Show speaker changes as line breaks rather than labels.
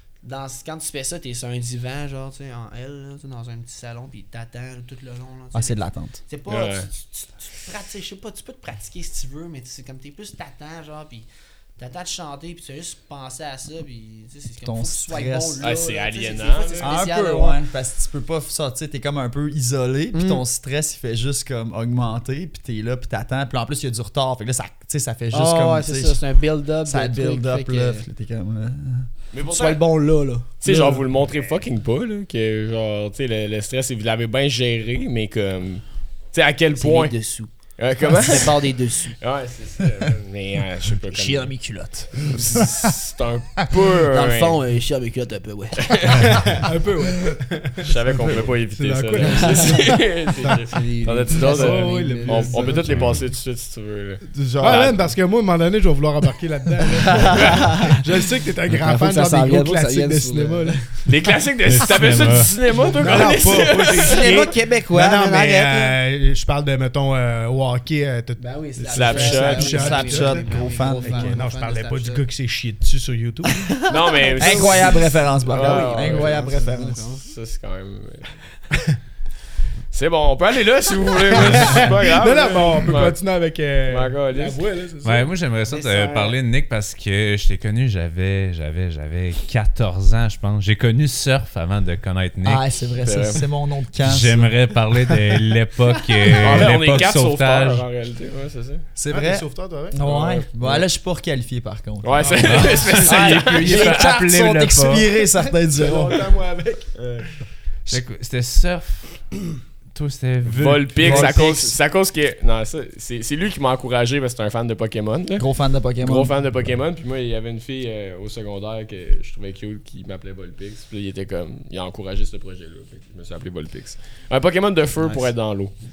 Dans, quand tu fais ça, t'es sur un divan, genre, tu sais, en L, là, tu sais, dans un petit salon, puis t'attends tout le long. Là, tu
Ah,
sais.
c'est de l'attente.
C'est pas.
Ouais.
Tu, tu, tu- tu pratiques, je sais pas, tu peux te pratiquer si tu veux, mais c'est comme t'es plus t'attends, genre, puis t'attends de chanter, puis tu as juste pensé à ça, puis tu sais, c'est
Ton
comme faut que tu sois
stress.
bon. Là,
Ah, c'est
là, tu sais,
aliénant,
des fois, c'est
là.
Un
spécial,
peu,
ouais. Mm.
ouais. Parce que tu peux pas sortir, t'es comme un peu isolé, puis ton stress, il fait juste comme augmenter, puis t'es là, puis t'attends, puis en plus, il y a du retard. Fait que là, ça, tu sais, ça fait juste
Ah,
comme.
ouais,
tu
c'est
sais,
ça, c'est un build-up.
ça
de
build
trucs,
up,
fait que-
là. puis là, T'es comme là.
Mais pour
Sois le bon là, là.
Tu sais, genre, vous le montrez fucking pas, là, que genre, tu sais, le, le stress, vous l'avez bien géré, mais comme. Tu sais, à quel point.
dessous.
Euh, comment
C'est part des dessous.
Ouais, c'est ça. mais euh, je sais pas
Chier dans
comment.
mes culottes.
C'est un peu.
Dans le
hein.
fond, euh, chier dans mes culottes un peu, ouais.
Je savais qu'on pouvait pas éviter ça. là. C'est- T'en as-tu d'autres?
Ouais,
euh,
ouais, le
On,
plus-
on peut toutes les passer tout de suite si tu veux. là.
Genre,
Ah,
ah, man,
attends.
parce que moi, à un moment donné, je vais vouloir embarquer là-dedans. là. je sais que t'es un grand
faut
fan
que ça
genre,
s'en
des gros
vienne, faut que ça
classiques
vienne
de
sur le-
cinéma. Là.
Des classiques de.
Le
T'appelles ça du
cinéma.
cinéma, toi,
Ah,
quand on est ici?
Cinéma québécois,
non, non,
man,
mais
arrête, là.
euh, je parle de, mettons, euh, au hockey. euh, t'as-
Ben oui,
Slapshot.
Slapshot.
Slapshot, gros fan.
Ok, non, je parlais pas du gars qui s'est chié dessus sur YouTube.
Non, mais.
Incroyable référence, Bob.
euh, Ah oui,
Incroyable référence.
Ça, c'est quand même. euh, C'est bon, on peut aller là si vous voulez. moi, C'est pas grave.
non,
là.
non, bon, on peut
Ouais.
continuer avec euh,
Ma galisse.
la voix, là, c'est ça.
Ouais, moi j'aimerais ça
Mais
te
ça-
parler de Nick parce que je t'ai connu, j'avais j'avais j'avais 14 ans, je pense. J'ai connu surf avant de connaître Nick.
Ah, c'est vrai, ça, c'est mon nom de camp. ça.
J'aimerais parler de l'époque
Ah,
euh,
là, on est
l'époque
quatre
sauvetage.
sauveteurs en réalité. Ouais, c'est ça.
C'est
Ah, t'es
vrai.
sauveteur, toi, ouais?
Ouais. Bon, là, je suis pas requalifié par contre.
Ouais, c'est ça.
Les cartes sont expirées, certains
C'est
diront.
longtemps, moi, avec.
C'était- C'était surf. Toi, c'était Vul-
Volpix, à
Volpix.
cause, c'est à cause que. Non, ça, c'est c'est lui qui m'a encouragé parce que c'est un fan de Pokémon. là.
Gros fan de Pokémon.
Gros fan de Pokémon. Puis moi, il y avait une fille euh, au secondaire que je trouvais cute qui m'appelait Volpix. Puis il était comme. Il a encouragé ce projet-là. Fait que Je me suis appelé Volpix. Un Pokémon de feu pour être dans l'eau.